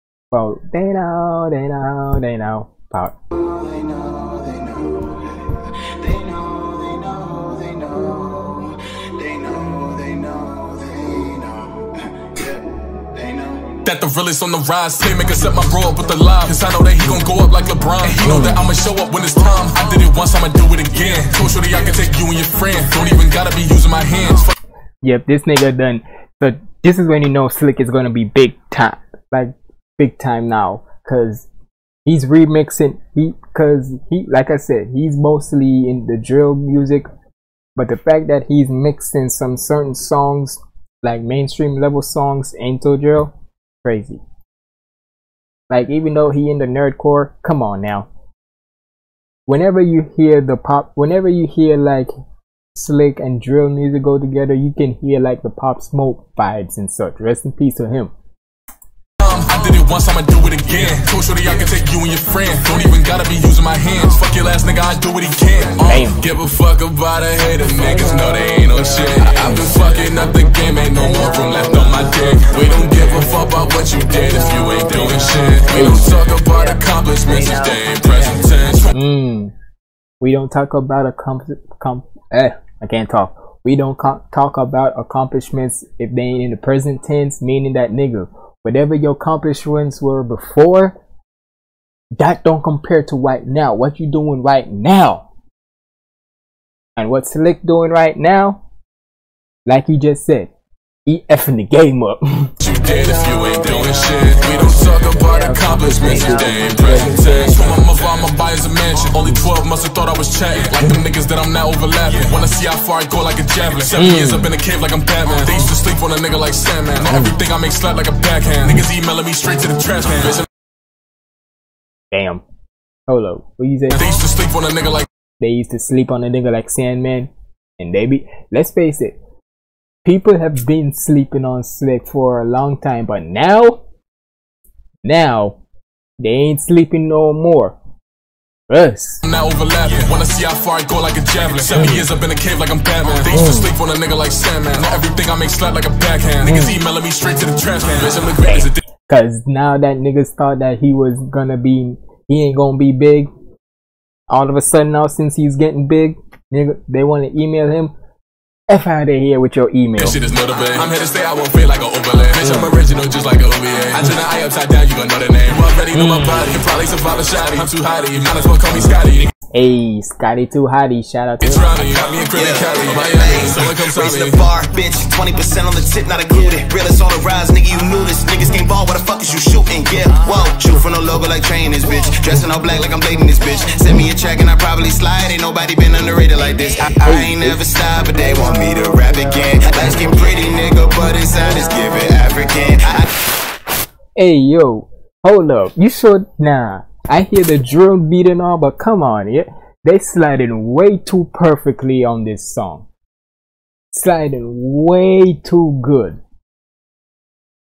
Well, they know, they know, they know. Power. That the realest on the rise. They make set my bro up with the live. Cause I know that he gon' go up like LeBron. And he know that I'ma show up when it's time. I did it once, I'ma do it again. Told Shorty I can take you and your friend. Don't even gotta be using my hands. Yep, this nigga done. So this is when you know Slick is gonna be big time. Like, big time now. Cause he's remixing. He, cause he, like I said, he's mostly in the drill music. But the fact that he's mixing some certain songs, like mainstream level songs into drill, crazy. Like even though he in the nerdcore, come on now. Whenever you hear the pop, whenever you hear like slick and drill music go together, you can hear like the pop smoke vibes and such. Rest in peace to him. I did it once, I'ma do it again. Told Shorty I can take you and your friend. Don't even gotta be using my hands. Fuck your last nigga, I do what he can. Uh, give a fuck about a hater. Niggas know they ain't no shit. I, have been fucking up the game, ain't no more room left on my dick. We don't give a fuck about what you did if you ain't doing shit. We don't talk about accomplishments if they ain't present tense. Mm. We don't talk about accomplishments. Com eh, I can't talk. We don't talk about accomplishments if they ain't in the present tense, meaning that nigga whatever your accomplishments were before, that don't compare to right now. What you doing right now. And what Slick doing right now, like you just said, he effing the game up. you did if you ain't doing shit. We don't talk about accomplishments if they ain't present tense. From my mother, I'ma buy as a mansion. Only 12 months I thought I was chatting. Like them niggas that I'm now overlapping. Wanna see how far I go like a javelin. Seven mm. years up in a cave like I'm Batman. They used to sleep on a nigga like Sandman. Now everything I make slap like a backhand. Niggas emailing me straight to the trash can. Damn. Hold up. What you say? They used to sleep on a nigga like. They used to sleep on a nigga like Sandman. And they be. Let's face it people have been sleeping on Slick for a long time, but now, now, they ain't sleeping no more. Us. Now overlapping. Wanna see how far I go like a javelin. Seven mm. years up in a cave like I'm Batman. Mm. They used to sleep on a nigga like Sandman. Now everything I make slap like a backhand. Niggas mm. emailing me straight to the trash can. Cause now that niggas thought that he was gonna be, he ain't gonna be big. All of a sudden now, since he's getting big, nigga, they want to email him. F out of here with your email. This shit is notable. I'm here to stay, I won't feel like an overlay. Bitch, I'm original, just like an OVA. I turn the eye upside down, you gon' know the name. You already know my body, can probably survive a shotty. I'm too hotty, might as well call me Scotty. Hey, Scotty too hotty. Shout out to It's Ronnie, got me in Crib yeah. Cali, Miami. Someone come saw the bar, bitch. 20% on the tip, not included. Realest on the rise, nigga, you knew this. Niggas can't ball, what the fuck is you shooting? Yeah, whoa. Shoot from no logo like trainers, bitch. Dressing all black like I'm dating this bitch. Send me a check and I probably slide. Ain't nobody been underrated like this. I, I ain't never stopped, but they want me to rap again. Light skin pretty nigga, but inside is giving African. I hey, yo. Hold up. You should, nah. I hear the drum beat and all, but come on, yeah they sliding way too perfectly on this song. Sliding way too good.